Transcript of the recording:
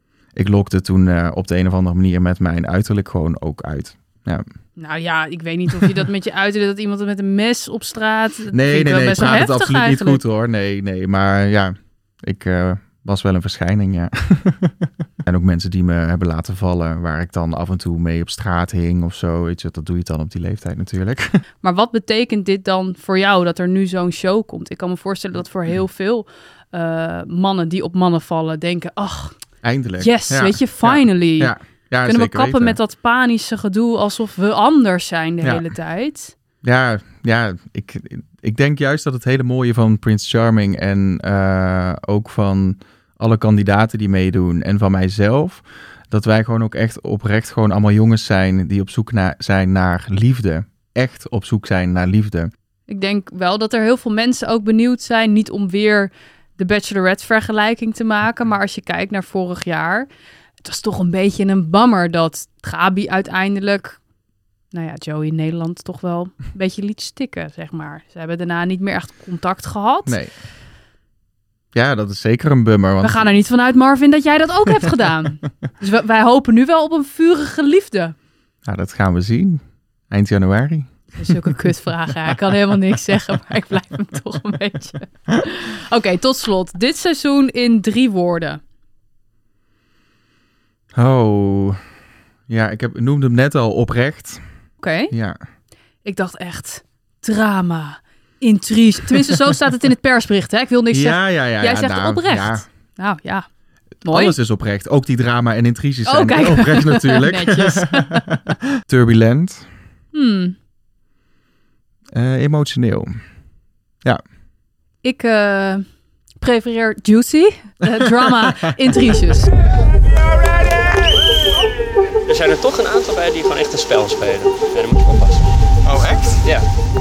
ik lokte toen eh, op de een of andere manier met mijn uiterlijk gewoon ook uit. Nou ja, ik weet niet of je dat met je uiterlijk dat iemand met een mes op straat. dat vind Nee, ik nee, wel nee, ik best wel praat het heftig absoluut niet eigenlijk. goed hoor. Nee, nee, maar ja, ik eh, was wel een verschijning, ja. en ook mensen die me hebben laten vallen, waar ik dan af en toe mee op straat hing of zo. Weet je, dat doe je dan op die leeftijd natuurlijk. Maar wat betekent dit dan voor jou dat er nu zo'n show komt? Ik kan me voorstellen dat voor heel veel eh, mannen die op mannen vallen denken: ach, Eindelijk. yes, Ja, weet je, ja, finally. Ja, ja, Kunnen we zeker kappen weten. met dat panische gedoe alsof we anders zijn de Ja. hele tijd? Ja, ja ik, ik denk juist dat het hele mooie van Prince Charming en eh, ook van alle kandidaten die meedoen en van mijzelf, dat wij gewoon ook echt oprecht gewoon allemaal jongens zijn die op zoek na- zijn naar liefde. Echt op zoek zijn naar liefde. Ik denk wel dat er heel veel mensen ook benieuwd zijn. Niet om weer de Bachelorette-vergelijking te maken. Maar als je kijkt naar vorig jaar. Het was toch een beetje een bammer dat Gabi uiteindelijk. Nou ja, Joey in Nederland toch wel een beetje liet stikken, zeg maar. Ze hebben daarna niet meer echt contact gehad. Nee. Ja, dat is zeker een bummer. Want We gaan er niet vanuit, Marvin, dat jij dat ook hebt gedaan. Dus we- wij hopen nu wel op een vurige liefde. nou, dat gaan we zien. Eind januari. Zulke kutvragen. Ja, Ik kan helemaal niks zeggen, maar ik blijf hem toch een beetje. Oké, tot slot. Dit seizoen in drie woorden. Oh. Ja, ik heb, noemde hem net al oprecht. Oké. Ja. Ik dacht echt drama, intrige. Tenminste, zo staat het in het persbericht. Hè? Ik wil niks zeggen. ja, ja, ja. Jij ja, zegt nou, oprecht. ja. Nou ja, mooi. Alles is oprecht. Ook die drama en intriges Oh, zijn kijk. oprecht natuurlijk. Netjes. Turbulent. Hmm. Eh, emotioneel. Ik eh, prefereer juicy, eh, drama, intriges. Er zijn er toch een aantal bij die gewoon echt een spel spelen. Ja, daar moet je oppassen. Oh, echt? Ja.